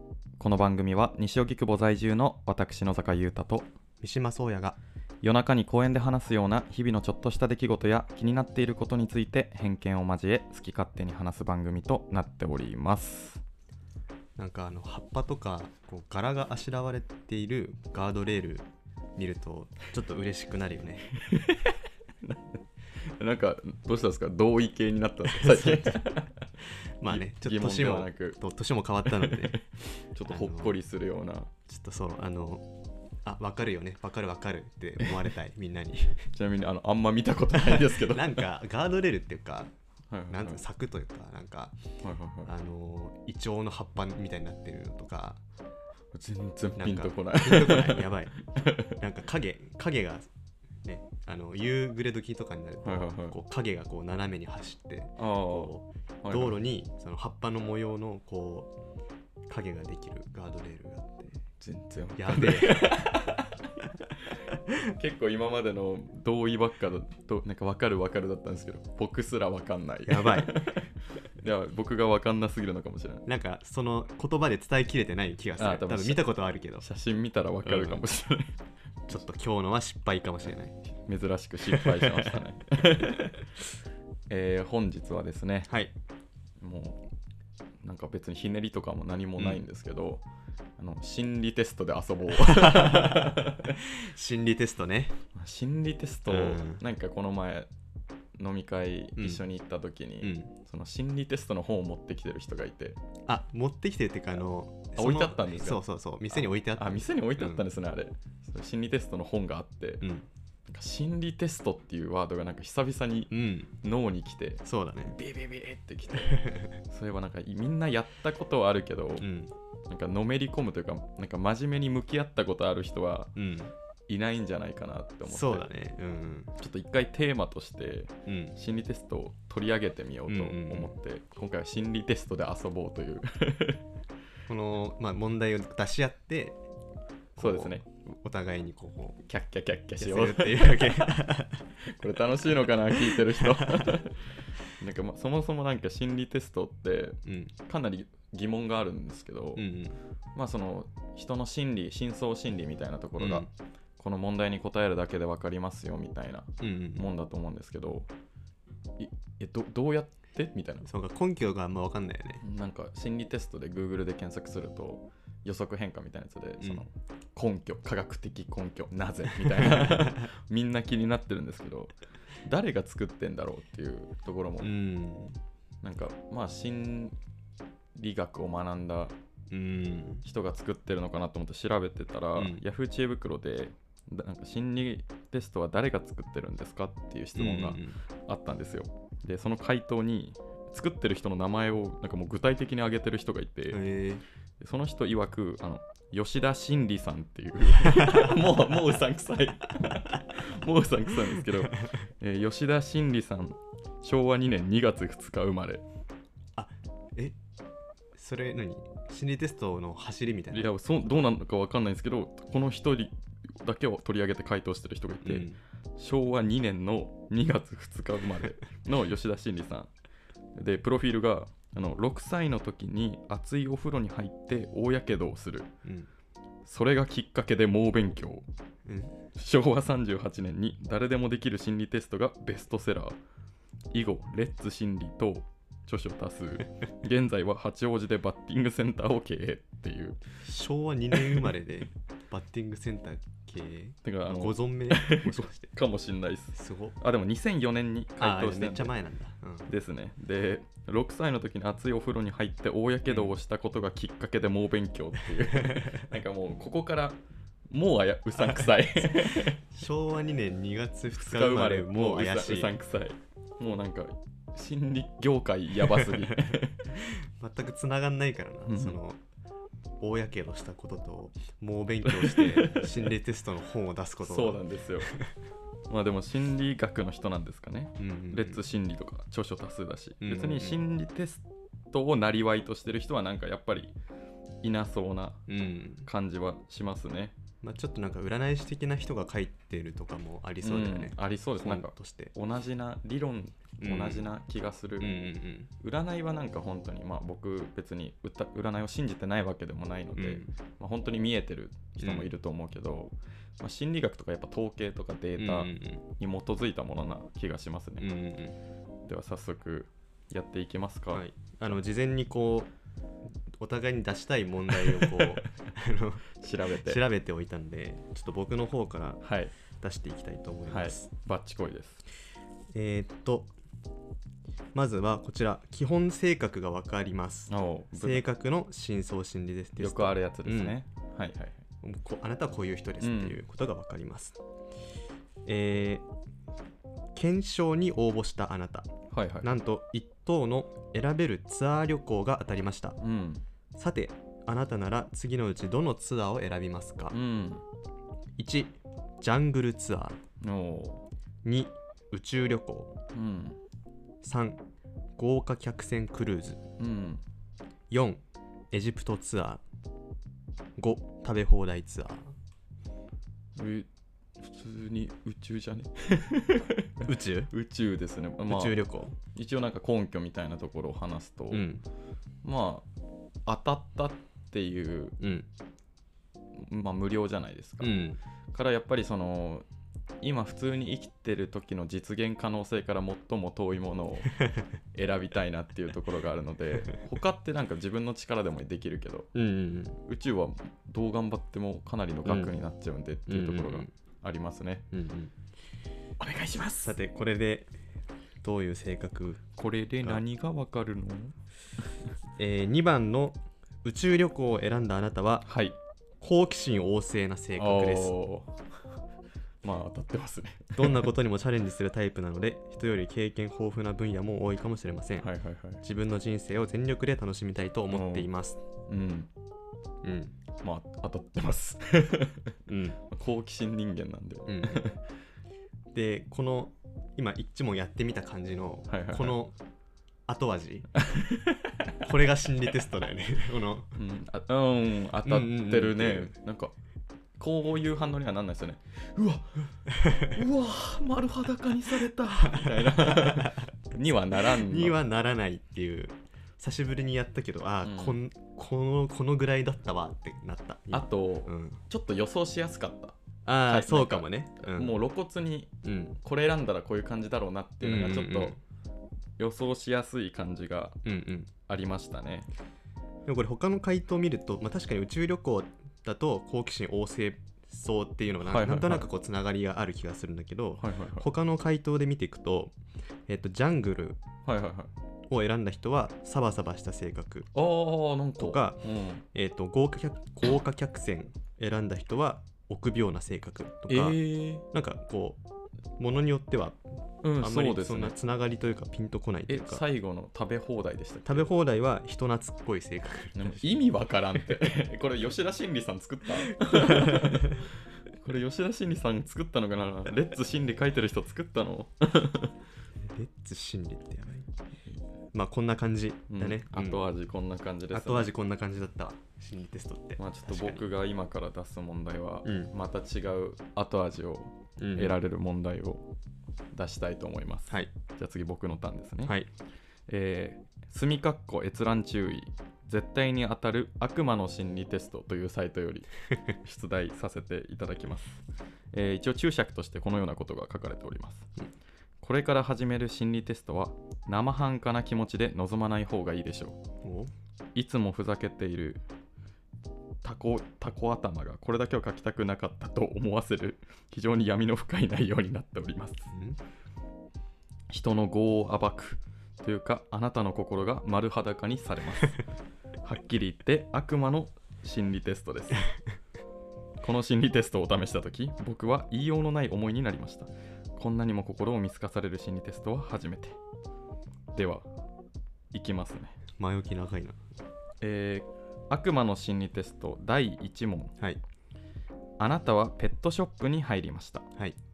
この番組は西荻窪在住の私野坂優太と三島宗也が夜中に公園で話すような日々のちょっとした出来事や気になっていることについて偏見を交え好き勝手に話す番組となっております。なんかあの葉っぱとかこう柄があしらわれているガードレール見るとちょっと嬉しくなるよね。なんかどうしたんですか？同意系になったんですか？最近まあねちょっと年も年も変わったので。ね ちょっとほっこりするような。ちょっとそうあのあ分かるよね。分かる分かるって思われたい。みんなに。ちなみにあのあんま見たことないですけど。なんかガードレールっていうかはいはいはい。なん柵というかなんかはいはいはい。あのイチョウの葉っぱみたいになってるのとか。全然ピンとこない。ピンとこない。やばい。なんか影影がねあの夕暮れ時とかになると、はいはいはい。こう影がこう斜めに走ってこう道路にその葉っぱの模様のこう影ができるガードレールがあって。全然わかんやない。べえ。結構今までの同意ばっかだとなんか分かる分かるだったんですけど僕すら分かんない。やばい。いや僕が分かんなすぎるのかもしれない。なんかその言葉で伝えきれてない気がする。あ多分多分見たことはあるけど。写真見たら分かるかもしれない、ちょっと今日のは失敗かもしれない。珍しく失敗しましたね。えー本日はですねはい。もうなんか別にひねりとかも何もないんですけど、あの心理テストで遊ぼう。心理テストね。心理テスト、うん。なんかこの前飲み会うん。一緒に行った時に、うん。その心理テストの本を持ってきてる人がいて。あ持ってきてるっていうかあの置いてあったんですか？そうそうそう。店に置いてあった。あ店に置いてあったんですね、あれ。そう心理テストの本があって、うん。なんか心理テストっていうワードがなんか久々にうん。脳に来てそうだね。ビビビってきて そういえばなんかみんなやったことはあるけど、うん。なんかのめり込むというかなんか真面目に向き合ったことある人はうんいないんじゃないかなって思って。そうだね。うんちょっと一回テーマとしてうん。心理テストを取り上げてみようと思って、今回は心理テストで遊ぼうという。この、まあ、問題を出し合ってそうですね。お互いにこうこキャッキャキャッキャうしよう。っていうわけ。これ楽しいのかな聞いてる人。なんか、ま、そもそもなんか心理テストってうん。かなり疑問があるんですけど、うんうん。まあその人の心理深層心理みたいなところが、うんこの問題に答えるだけで分かりますよみたいなもんだと思うんですけどいえどどうやって？みたいな。そうか根拠があんま分かんないよね。なんか心理テストで Google で検索すると予測変化みたいなやつで、うん。その根拠科学的根拠なぜ？みたいな。みんな気になってるんですけど誰が作ってんだろうっていうところも、うん。なんかまあ心理学を学んだうん。人が作ってるのかなと思って調べてたら、うん。Yahoo! 知恵袋でだなんか心理テストは誰が作ってるんですかっていう質問がうんあったんですよ。でその回答に作ってる人の名前をなんかもう具体的に挙げてる人がいて、その人曰くあの吉田真理さんっていう。もうもううさんくさい。もううさんくさいんですけど、えー吉田真理さん昭和2年2月2日生まれ。えそれ何？心理テストの走りみたいな？いやそうどうなのか分かんないんですけどこの一人だけを取り上げて回答してる人がいて、うん。昭和2年の2月2日生まれの吉田真理さん。でプロフィールがあの6歳の時に熱いお風呂に入って大やけどをする。うん。それがきっかけで猛勉強。うん。昭和38年に誰でもできる心理テストがベストセラー。以後レッツ心理等著書多数。現在は八王子でバッティングセンターを経営っていう。昭和2年生まれでバッティングセンター経営てかあのご存命？もしかして。かもしんないです。すごっ。あでも2004年に回あ答して。めっちゃ前なんだ、うん。ですね。で6歳の時に熱いお風呂に入って大やけどをしたことがきっかけで猛勉強っていう。なんかもうここからもうあやうさんくさい。昭和2年2月2 2日日生まれもう怪しういさんくさい。もうなんか心理業界やばすぎ。全くつながんないからな、うん。その大やけどしたことと猛勉強して心理テストの本を出すこと。そうなんですよ。まあでも心理学の人なんですかね、うんうんうん。レッツ心理とか著書多数だし、うんうん別に心理テストをなりわいとしてる人はなんかやっぱりいなそうなうん。感じはしますねまあ、ちょっとなんか占い師的な人が書いてるとかもありそうだよね、うんありそうです。なんか本として。同じな理論うん同じな気がする、うんうん占いはなんか本当にまあ僕別に歌占いを信じてないわけでもないので、うん。うんまあ、本当に見えてる人もいると思うけど、まあ、心理学とかやっぱ統計とかデータうん。に基づいたものな気がしますね、うんうんうん。では早速やっていきますか、はい、あの事前にこうお互いに出したい問題をこう あの調べて。調べておいたんでちょっと僕の方からはい。出していきたいと思いはい。ます、バッチコイです。えーっとまずはこちら基本性格が分かります。性格の深層心理です。よくあるやつですね、はいはいはい。こあなたはこういう人ですっていうことが分かります、えー検証に応募したあなたはいはい。なんと1等の選べるツアー旅行が当たりました。うん。さてあなたなら次のうちどのツアーを選びますか？うん。1ジャングルツアー。2宇宙旅行。ーうん。3豪華客船クルーズ。うん。4エジプトツアー。5食べ放題ツアー。え普通に宇宙じゃね？宇宙、宇宙ですね、まあ宇宙旅行？一応なんか根拠みたいなところを話すと、うん。まあ当たったっていう、うん。まあ、無料じゃないですか、うん。からやっぱりその今普通に生きてる時の実現可能性から最も遠いものを 選びたいなっていうところがあるので他ってなんか自分の力でもできるけどうんうん宇宙はどう頑張ってもかなりの額になっちゃうんでっていうところがありますね、うんうん。お願いします。さてこれでどういう性格、これで何がわかるの？えー2番の宇宙旅行を選んだあなたははい。好奇心旺盛な性格ですまあ当たってますね。どんなことにもチャレンジするタイプなので人より経験豊富な分野も多いかもしれません、はいはいはい。自分の人生を全力で楽しみたいと思っています。うん。うん。まあ当たってます。うん。好奇心人間なんで。うん。でこの今一問やってみた感じのはいはいはい。この後味。これが心理テストだよね。この。うん、あうん、当たってるね、うんうん。なんかこういう反応にはなんないですよね。うわ。うわ丸裸にされた。みたいな。にはならんの。にはならないっていう。久しぶりにやったけどああ、うん。こんこのこのぐらいだったわってなった。あと、うん、ちょっと予想しやすかった、ああ、はいそうかもね、うん、もう露骨にうん。これ選んだらこういう感じだろうなっていうのがちょっとうんうんうん。予想しやすい感じがうんうん。ありましたね。でもこれ他の回答を見ると、まあ、確かに宇宙旅行だと好奇心旺盛そうっていうのがなん,、となくこうつながりがある気がするんだけど、はいはいはい。他の回答で見ていくと、えっと、ジャングルを選んだ人はサバサバした性格、とかうん、えっと豪華客豪華客船選んだ人は臆病な性格とか、えー、なんかこうものによってはうんあんまりそんなつながりというかピンとこないといえうか。最後の食べ放題でしたっけ食べ放題は人懐っこい性格。でも意味わからんって。これ吉田真理さん作った？これ吉田真理さん作ったのかな？レッツ心理書いてる人作ったの？レッツ心理ってやばいまあこんな感じだね、うん。うん。後味こんな感じです、ね、後味こんな感じだったわ。心理テストってまあちょっと僕が今から出す問題はうん。また違う後味をうん。得られる問題を出したいと思います、はい。じゃあ次僕のターンですね、はい。えー、墨かっこ閲覧注意絶対に当たる悪魔の心理テストというサイトより 出題させていただきます、えー一応注釈としてこのようなことが書かれております、うんこれから始める心理テストは生半可な気持ちで臨まない方がいいでしょう。お？いつもふざけているタコタコ頭がこれだけは書きたくなかったと思わせる非常に闇の深い内容になっております。うん？人の業を暴くというかあなたの心が丸裸にされます。はっきり言って悪魔の心理テストです。この心理テストを試した時僕は言いようのない思いになりましたこんなにも心を見透かされる心理テストは初めて。ではいきますね。前置き長いな。えー悪魔の心理テスト第1問。はい。あなたはペットショップに入りました。はい。